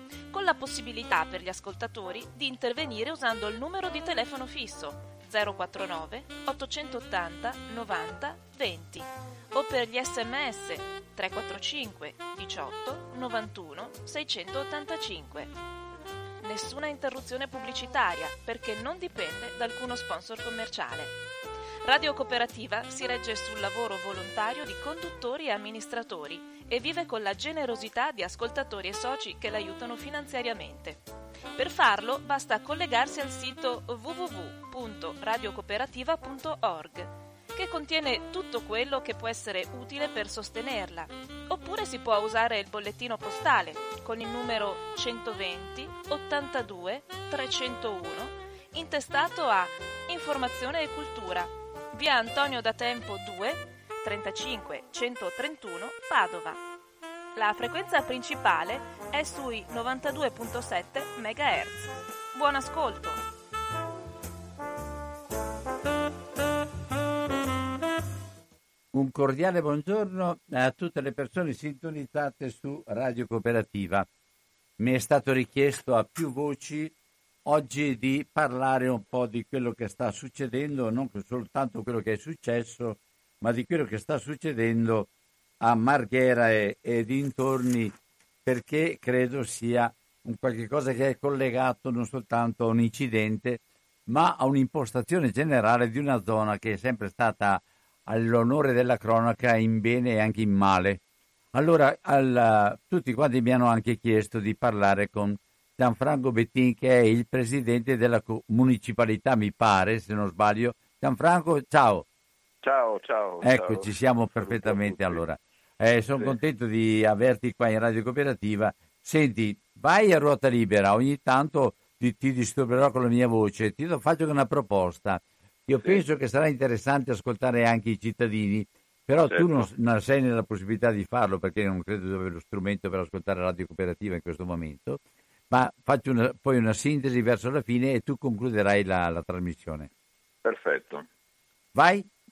con la possibilità per gli ascoltatori di intervenire usando il numero di telefono fisso 049 880 90 20 o per gli sms 345 18 91 685. Nessuna interruzione pubblicitaria perché non dipende da alcuno sponsor commerciale. Radio Cooperativa si regge sul lavoro volontario di conduttori e amministratori e vive con la generosità di ascoltatori e soci che l'aiutano finanziariamente. Per farlo basta collegarsi al sito www.radiocooperativa.org che contiene tutto quello che può essere utile per sostenerla. Oppure si può usare il bollettino postale con il numero 120 82 301 intestato a Informazione e Cultura, via Antonio da Tempo 2 35 131 Padova. La frequenza principale è sui 92.7 MHz. Buon ascolto! Un cordiale buongiorno a tutte le persone sintonizzate su Radio Cooperativa. Mi è stato richiesto a più voci oggi di parlare un po' di quello che sta succedendo, non soltanto quello che è successo, ma di quello che sta succedendo a Marghera e, e dintorni, perché credo sia un qualche cosa che è collegato non soltanto a un incidente, ma a un'impostazione generale di una zona che è sempre stata all'onore della cronaca in bene e anche in male. Allora, al, tutti quanti mi hanno anche chiesto di parlare con Gianfranco Bettin, che è il presidente della municipalità, mi pare, se non sbaglio. Gianfranco, ciao. Ciao, ciao. Ecco, ciao. ci siamo perfettamente allora. Eh, sono sì. contento di averti qua in Radio Cooperativa. Senti, vai a ruota libera, ogni tanto ti, ti disturberò con la mia voce, ti faccio una proposta. Io sì. penso che sarà interessante ascoltare anche i cittadini, però certo. tu non, non, sei nella possibilità di farlo perché non credo di avere lo strumento per ascoltare radio cooperativa in questo momento, ma faccio una, poi una sintesi verso la fine e tu concluderai la, la trasmissione. Perfetto. Vai.